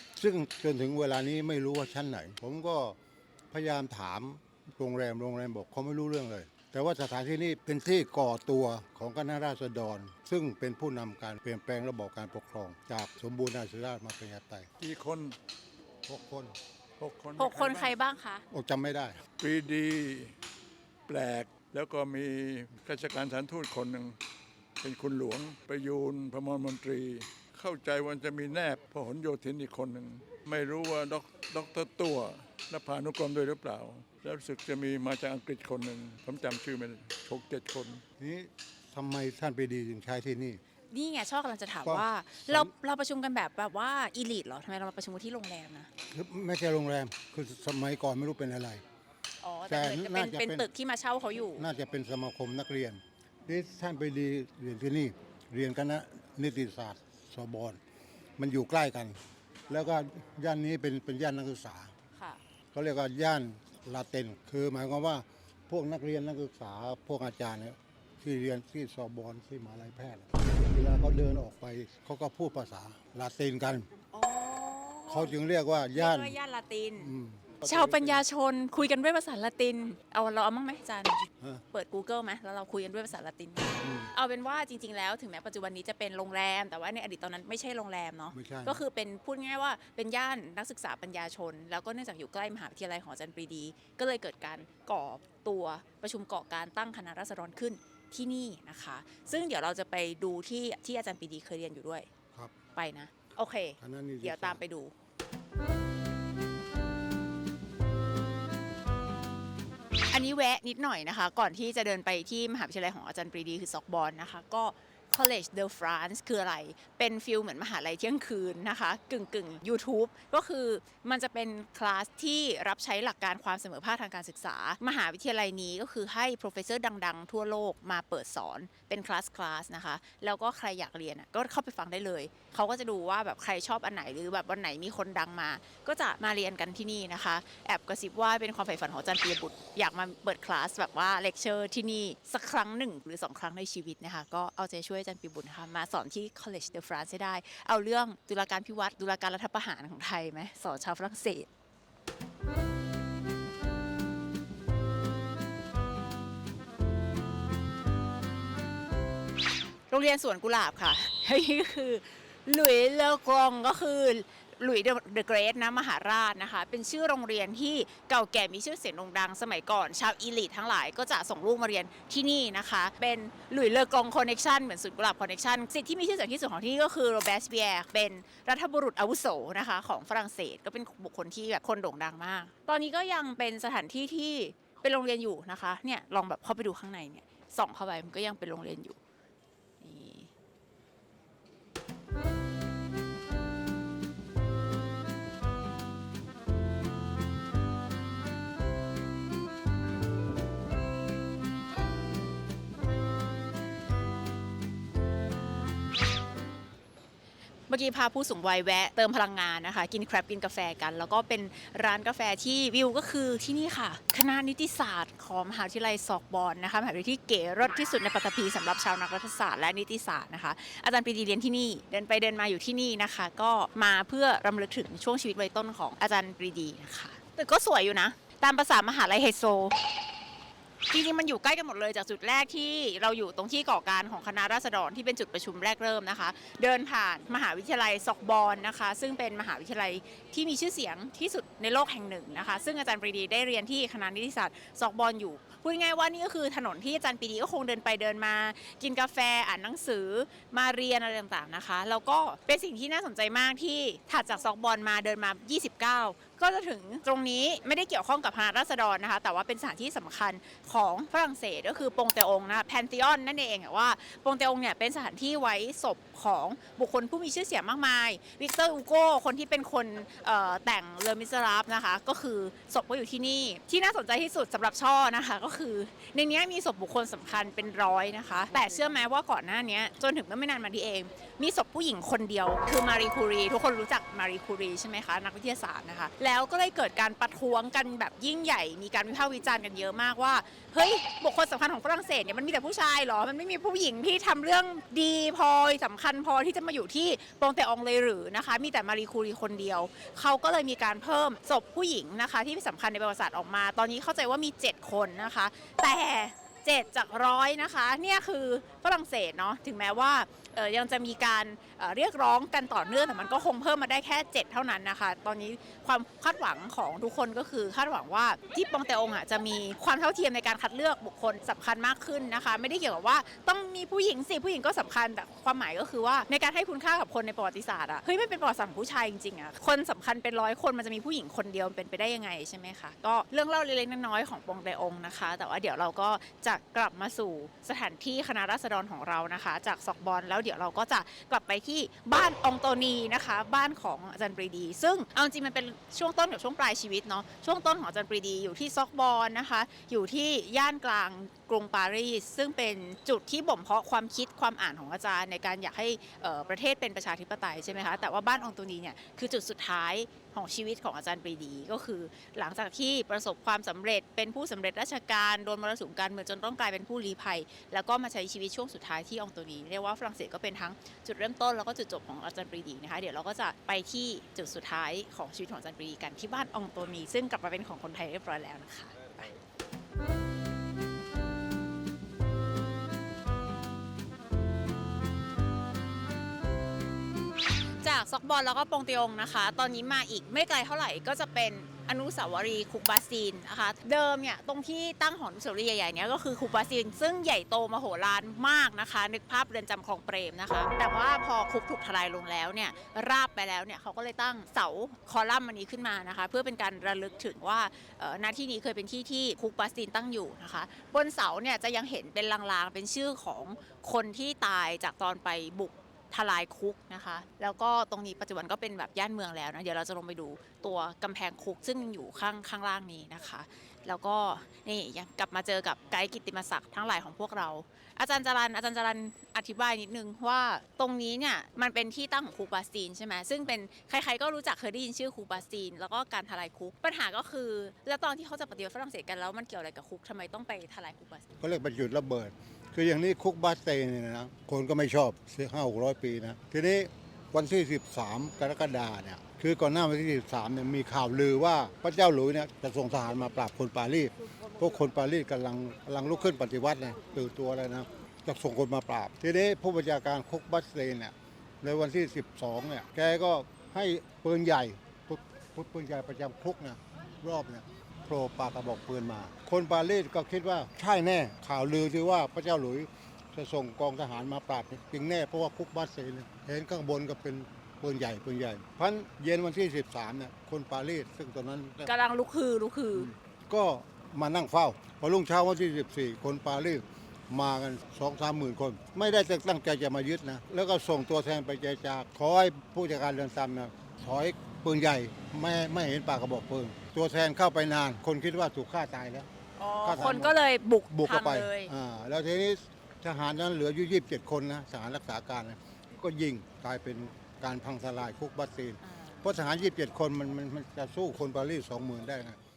ซึ่งจนถึงเวลานี้ไม่รู้ว่าชั้นไหน ผมก็พยายามถามโรงแรมโรงแรมบอกเขาไม่รู้เรื่องเลย แต่ว่าสถานที่นี้เป็นที่ก่อตัวของคณะราษฎร ซึ่งเป็นผู้นำการเปลี่ยนแปลงระบบการปกครอง จากสมบูรณาธิราชมาเป็นยาไตยกี่คนหกคนหกคน6คนใครบ้างคะโอ้จำไม่ได้ ปรีดี แปลก แล้วก็มีข้าราชการสถานทูตคนหนึ่ง เป็นคุณหลวงประยูนพมรมนตรี เข้าใจว่าจะมีแนบพหลโยธินอีกคนหนึ่ง ไม่รู้ว่าดอกดอกเตอรตัวนภานุกรมด้วยหรือเปล่า แล้วรู้สึกจะมีมาจากอังกฤษคนหนึ่งผมจำชื่อไม่ได้หกเจ็ดคน นี้ทำไมท่านปรีดีจึงใช้ที่นี่ นี่ไงชอบกำลังจะถามก็ว่า เราเราประชุมกันแบบแบบว่าอีลิทเหรอทำไมเรามาประชุมกันที่โรงแรมนะ ไม่ใช่โรงแรมคือสมัยก่อนไม่รู้เป็นอะไร อ๋อแต่เหมือนจะเป็นน่าจะเป็นเป็นตึกที่มาเช่าเขาอยู่ น่าจะเป็นสมาคมนักเรียนนี่ท่านปรีดีเรียนที่นี่ เรียนคณะนิติศาสตร์สบอนมันอยู่ใกล้กัน แล้วก็ย่านนี้เป็นเป็นย่านนักศึกษาค่ะ เขาเรียกว่าย่านลาเต็นคือหมายความว่าพวกนักเรียนนักศึกษาพวกอาจารย์เนี่ยที่เรียนที่สอบอนที่มหาลัยแพทย์เวลาเขาเดินออกไปเขาก็พูดภาษาลาตินกันอ๋อเขาจึงเรียกว่าย่าน เรียกว่าย่านลาติน อืม ชาวปัญญาชนคุยกันด้วยภาษาละติน เอาเราเอามั้งไหมอาจารย์ฮะ เปิด Google ไหมแล้วเราคุยกันด้วยภาษาละตินอืมเอาเป็นว่าจริง ๆ แล้วถึงแม้ปัจจุบันนี้จะเป็นโรงแรม แต่ว่าในอดีตตอนนั้นไม่ใช่โรงแรมเนาะไม่ใช่ ก็คือเป็นพูดง่ายๆว่าเป็นย่านนักศึกษาปัญญาชน แล้วก็เนื่องจากอยู่ใกล้มหาวิทยาลัยของอาจารย์ปรีดี ก็เลยเกิดการก่อตัวประชุมก่อการตั้งคณะราษฎรขึ้นที่นี่นะคะ ซึ่งเดี๋ยวเราจะไปดูที่ที่อาจารย์ปรีดีเคยเรียนอยู่ด้วยครับไปนะ โอเค คณะนิติศาสตร์ เดี๋ยวตามไปดู อันนี้แวะนิดหน่อยนะคะ ก่อนที่จะเดินไปที่มหาวิทยาลัยของอาจารย์ปรีดีคือซอกบอลนะคะ ก็ College de France คืออะไร เป็นฟิลเหมือนมหาลัยเที่ยงคืนนะคะ กึ่งกึ่ง YouTube ก็คือมันจะเป็นคลาสที่รับใช้หลักการความเสมอภาคทางการศึกษา มหาวิทยาลัยนี้ก็คือให้ professor ดัง ๆ ทั่วโลกมาเปิดสอนเป็นคลาสคลาสนะคะ แล้วก็ใครอยากเรียนก็เข้าไปฟังได้เลย เขาก็จะดูว่าแบบใครชอบอันไหนหรือแบบวันไหนมีคนดังมา ก็จะมาเรียนกันที่นี่นะคะ แอบกระซิบว่าเป็นความใฝ่ฝันของจารย์ปียบุตรอยากมาเปิดคลาสแบบว่าเลคเชอร์ที่นี่สักครั้งหนึ่งหรือสองครั้งในชีวิตนะคะก็เอาใจช่วยอาจารย์ปีบุญค่ะมาสอนที่ College de France ให้ได้ เอาเรื่องตุลาการพิวัตรตุลาการรัฐประหารของไทยไหมสอนชาวฝรั่งเศสโรงเรียนสวนกุหลาบค่ะนี่คือหลุยเลอกรองก็คือ หลุยเดอะเกรทนะมหาราชนะคะ เป็นชื่อโรงเรียนที่เก่าแก่มีชื่อเสียงโด่งดังสมัยก่อน ชาวอีลิททั้งหลายก็จะส่งลูกมาเรียนที่นี่นะคะ เป็นหลุยเลอกองคอนเน t ชันเหมือนสวนกุหลาบคอนเน t ชันสิทธิ์ที่มีชื่อเสียงที่สุดของที่นี่ก็คือโรเบสเบียร์เป็นรัฐบุรุษอาวุโสนะคะของฝรั่งเศสก็เป็นบุคคลที่แบบคนโด่งดังมาก ตอนนี้ก็ยังเป็นสถานที่ที่เป็นโรงเรียนอยู่นะคะเนี่ยลองแบบเข้าไปดูข้างในเนี่ยส่องเข้าไปมันก็ยังเป็นโรงเรียนอยู่ มื่อกี้พาผู้สูงวัยแวะเติมพลังงานนะคะ กินแครบกินกาแฟกัน แล้วก็เป็นร้านกาแฟที่วิวก็คือที่นี่ค่ะ คณะนิติศาสตร์ของมหาวิทยาลัยศอกบอลนะคะมหาวิทยาลัยที่เก๋รสที่สุดในปัตตภีสำหรับชาวนักรัฐศาสตร์และนิติศาสตร์นะคะ อาจารย์ปรีดีเรียนที่นี่เดินไปเดินมาอยู่ที่นี่นะคะ ก็มาเพื่อรำลึกถึงช่วงชีวิตวัยต้นของอาจารย์ปรีดีนะคะแต่ก็สวยอยู่นะ ตามภาษามหาลัยไฮโซ จริงๆมันอยู่ใกล้กันหมดเลยจากจุดแรกที่เราอยู่ตรงที่ก่อการของคณะราษฎรที่เป็นจุดประชุมแรกเริ่มนะคะ เดินผ่านมหาวิทยาลัยซอกบอลนะคะ ซึ่งเป็นมหาวิทยาลัยที่มีชื่อเสียงที่สุดในโลกแห่งหนึ่งนะคะ ซึ่งอาจารย์ปรีดีได้เรียนที่คณะนิติศาสตร์ซอกบอลอยู่พูดง่ายๆว่านี่ก็คือถนนที่อาจารย์ปรีดีก็คงเดินไปเดินมา กินกาแฟอ่านหนังสือมาเรียนอะไรต่างๆนะคะ แล้วก็เป็นสิ่งที่น่าสนใจมากที่ถัดจากซอกบอลมาเดินมา 29 ก็จะถึงตรงนี้ไม่ได้เกี่ยวข้องกับคณะราษฎรนะคะ แต่ว่าเป็นสถานที่สำคัญของฝรั่งเศสก็คือปงเตองนะคะแพนติออนนั่นเองว่าปงเตองเนี่ยเป็นสถานที่ไว้ศพของบุคคลผู้มีชื่อเสียงมากมาย วิกเตอร์อูโกคนที่เป็นคนแต่งเลอมิสราฟนะคะ ก็คือศพก็อยู่ที่นี่ ที่น่าสนใจที่สุดสำหรับช่อนะคะ ก็คือ ในนี้มีศพบุคคลสำคัญเป็นร้อยนะคะ แต่เชื่อไหมว่าก่อนหน้านี้จนถึงเมื่อไม่นานมานี้เองมีศพผู้หญิงคนเดียว คือมารีคูรีทุกคนรู้จักมารีคูรีใช่ไหมคะ นักวิทยาศาสตร์นะคะ แล้วก็เลยเกิดการประท้วงกันแบบยิ่งใหญ่ มีการวิพากษ์วิจารณ์กันเยอะมากว่า เฮ้ย บุคคลสำคัญของฝรั่งเศสเนี่ยมันมีแต่ผู้ชายเหรอ มันไม่มีผู้หญิงที่ทำเรื่องดีพอสำคัญพอที่จะมาอยู่ที่โปงเตองเลยหรือนะคะ มีแต่มารีคูรีคนเดียว เขาก็เลยมีการเพิ่มศพผู้หญิงนะคะที่สำคัญในประวัติศาสตร์ออกมา ตอนนี้เข้าใจว่ามี 7 คนนะคะ แต่ 7 จากร้อยนะคะ เนี่ยคือ ฝรั่งเศสเนาะถึงแม้ว่ายังจะมีการเรียกร้องกันต่อเนื่องแต่มันก็คงเพิ่มมาได้แค่ 7 เท่านั้นนะคะ ตอนนี้ความคาดหวังของทุกคนก็คือคาดหวังว่าที่ปองเตองอะจะมีความเท่าเทียมในการคัดเลือกบุคคลสำคัญมากขึ้นนะคะ ไม่ได้เกี่ยวกับว่าต้องมีผู้หญิงสิผู้หญิงก็สำคัญแต่ความหมายก็คือว่าในการให้คุณค่ากับคนในประวัติศาสตร์อะเฮ้ยไม่เป็นประวัติศาสตร์ของผู้ชายจริงๆอะคนสำคัญเป็นร้อยคนมันจะมีผู้หญิงคนเดียวเป็นไปได้ยังไงใช่ไหมคะก็เรื่องเล่าเล็กๆน้อยๆของปองเตองนะคะ แต่ว่าเดี๋ยวเราก็จะกลับมาสู่สถานที่คณะราษฎรของเรานะคะ จากซอกบอลแล้วเดี๋ยวเราก็จะกลับไปที่บ้านองโตนีนะคะ บ้านของอาจารย์ปรีดี ซึ่งเอาจริงมันเป็นช่วงต้นกับช่วงปลายชีวิตเนาะช่วงต้นของอาจารย์ปรีดีอยู่ที่ซอกบอลนะคะ อยู่ที่ย่านกลางกรุงปารีสซึ่งเป็นจุดที่บ่มเพาะความคิดความอ่านของอาจารย์ ในการอยากให้ประเทศเป็นประชาธิปไตยใช่ไหมคะแต่ว่าบ้านองโตนีเนี่ยคือจุดสุดท้ายของชีวิตของอาจารย์ปรีดี ก็คือหลังจากที่ประสบความสำเร็จเป็นผู้สำเร็จราชการโดนมรสุมการเมืองจนต้องกลายเป็นผู้ลี้ภัย แล้วก็มาใช้ชีวิตช่วงสุดท้ายที่องโตนีเรียกว่าฝรั่งเศสก็เป็นทั้งจุดเริ่มต้นแล้วก็จุดจบของอาจารย์ปรีดีนะคะเดี๋ยวเราก็จะไปที่จุดสุดท้ายของชีวิตของอาจารย์ปรีดีกันที่บ้านองโตนีซึ่งกลับมาเป็นของคนไทยเรียบร้อยแล้วนะคะไป จากซอกบอลแล้วก็ปงเตียงนะคะ ตอนนี้มาอีกไม่ไกลเท่าไหร่ก็จะเป็นอนุสาวรีย์คุกบาซีนนะคะ เดิมเนี่ยตรงที่ตั้งหออนุสาวรีย์ใหญ่ๆเนี่ยก็คือคุกบาซีน ซึ่งใหญ่โตมโหฬารมากนะคะ นึกภาพเรือนจำคลองเปรมนะคะ แต่ว่าพอคุกถูกทลายลงแล้วเนี่ยราบไปแล้วเนี่ยเขาก็เลยตั้งเสาคอลัมน์อันนี้ขึ้นมานะคะ เพื่อเป็นการระลึกถึงว่าหน้าที่นี้เคยเป็นที่ที่คุกบาซีนตั้งอยู่นะคะ บนเสาเนี่ยจะยังเห็นเป็นลางๆเป็นชื่อของคนที่ตายจากตอนไปบุก ทลายคุกนะคะ แล้วก็ตรงนี้ปัจจุบันก็เป็นแบบย่านเมืองแล้วนะ เดี๋ยวเราจะลงไปดูตัวกำแพงคุกซึ่งอยู่ข้างข้างล่างนี้นะคะ แล้วก็นี่ยังกลับมาเจอกับไกด์กิตติมศักดิ์ทั้งหลายของพวกเรา อาจารย์จรันอาจารย์จรันอธิบายนิดนึงว่าตรงนี้เนี่ยมันเป็นที่ตั้งของคุกบาสตีนใช่ไหมซึ่งเป็นใครๆก็รู้จักเคยได้ยินชื่อคุกบาสตีน แล้วก็การทลายคุก ปัญหาก็คือ แล้วตอนที่เขาจะปฏิวัติฝรั่งเศสกันแล้วมันเกี่ยวอะไรกับคุกทำไมต้องไปทลายคุกบาสตีนก็เรียกเป็นจุดระเบิด คืออย่างนี้คุกบาสเตนเนี่ยนะคนก็ไม่ชอบห้าหกร้อยปีนะ ทีนี้วันที่ 13 กรกฎาเนี่ยคือก่อนหน้าวันที่ 13เนี่ยมีข่าวลือว่าพระเจ้าหลุยเนี่ยจะส่งทหารมาปราบคนปารีสพวกคนปารีสกำลังกำลังลุกขึ้นปฏิวัติเนี่ยตื่นตัวแล้วนะจะส่งคนมาปราบ ทีนี้ผู้บัญชาการคุกบาสเตนเนี่ยในวันที่ 12เนี่ยแกก็ให้ปืนใหญ่ปืนปืนใหญ่ประจำคุกเนี่ยรอบเนี่ย โผล่ปากกระบอกปืนมา คนปารีสก็คิดว่าใช่แน่ ข่าวลือที่ว่าพระเจ้าหลุยส์จะส่งกองทหารมาปราบจริงแน่เพราะว่าคุกบาสเซเนี่ยเห็นข้างบนก็เป็นปืนใหญ่ปืนใหญ่พันเย็นวันที่ 13เนี่ยคนปารีสซึ่งตอนนั้นกำลังลุกคือลุกคือ ก็มานั่งเฝ้าพอรุ่งเช้าวันที่ 14 คนปารีสมากันสองสามหมื่นคน ไม่ได้ตั้งใจจะมายึดนะ แล้วก็ส่งตัวแทนไปเจรจาขอให้ผู้จัดการเรือนจำนะถอยปืนใหญ่ไม่ไม่เห็นปากกระบอกปืน ตัวแทนเข้าไปนาน คนคิดว่าถูกฆ่าตายแล้ว อ๋อก็ทำ คนก็เลยบุกบุกเข้าไปพังเลย อ่าแล้วทีนี้ทหารนั้นเหลืออยู่ยี่สิบเจ็ดคนนะทหารรักษาการนะก็ยิงกลายเป็นการพังทลายคุกบาสตีน เพราะทหาร27คนมันมันมันจะสู้คนปารีส20,000ได้ไง